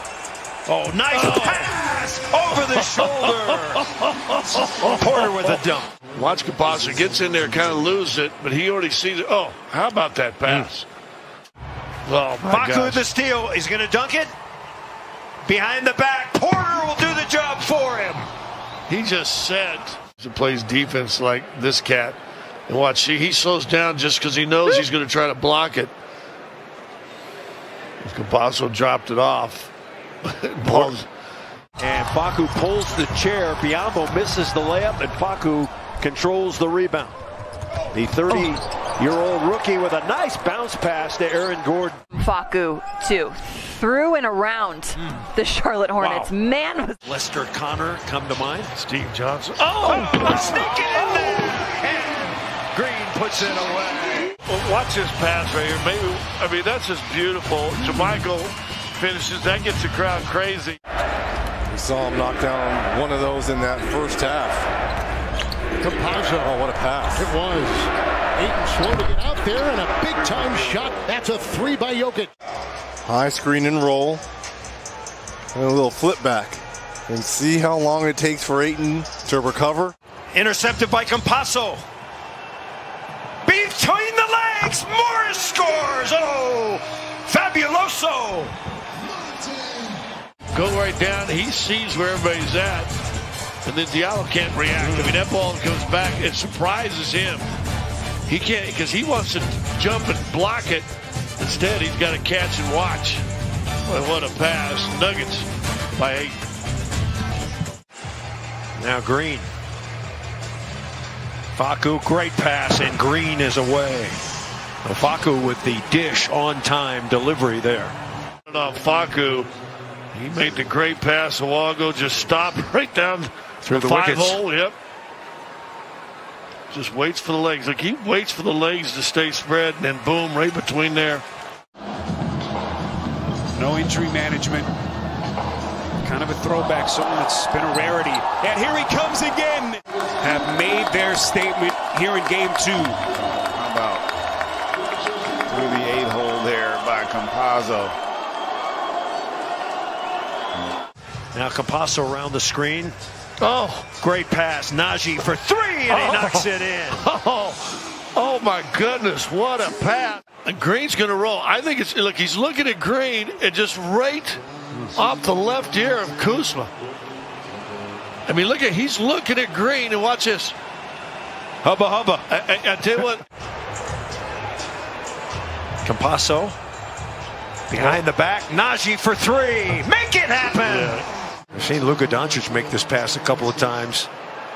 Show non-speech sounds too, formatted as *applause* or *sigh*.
Oh, nice oh. pass over the shoulder. *laughs* Porter with a dunk. Watch Campazzo gets in there, kind of loses it, but he already sees it. Oh, how about that pass? Oh, my Facu the steal. He's going to dunk it. Behind the back. Porter will do the job for him. He just said he plays defense like this cat. And watch, he slows down just because he knows *laughs* he's going to try to block it. Campazzo dropped it off. *laughs* and Facu pulls the chair. Biyombo misses the layup, and Facu controls the rebound. The 30-year-old rookie with a nice bounce pass to Aaron Gordon. Facu, too. Through and around mm. the Charlotte Hornets. Wow. Man was... Lester Connor come to mind. Steve Johnson. Oh! oh. Sneaking in there! And Green puts it away. Well, watch this pass right here. Maybe, I mean, that's just beautiful. JaMychal finishes. That gets the crowd crazy. We saw him knock down one of those in that first half. Campazzo. Oh, what a pass. It was. Ayton slow to get out there, and a big-time shot. That's a three by Jokic. High screen and roll. And a little flip back. And see how long it takes for Ayton to recover. Intercepted by Campazzo. Between legs, Morris scores. Oh, fabuloso. Go right down. He sees where everybody's at. And then Diallo can't react. I mean, that ball comes back. It surprises him. He can't because he wants to jump and block it. Instead, he's got to catch and watch. Boy, what a pass. Nuggets by eight. Now Green. Facu, great pass, and Green is away. Facu with the dish on time delivery there. Facu, he made the great pass a while just stopped right down through the, the five wickets. hole. Yep. Just waits for the legs. Like he waits for the legs to stay spread, and then boom, right between there. No injury management. Kind of a throwback, something that's been a rarity. And here he comes again. Have made their statement here in game two. By Campazzo. Now Campazzo around the screen. Oh, great pass. Nnaji for three, and he oh. knocks it in. *laughs* Oh, oh my goodness, what a pass. And Green's going to roll. I think it's, look, he's looking at Green and just right off the left ear of Kuzma. I mean, look at, he's looking at Green, and watch this. Hubba hubba. I, I, I tell you what. Campazzo behind the back. Nnaji for three. Make it happen. Yeah. I've seen Luka Doncic make this pass a couple of times.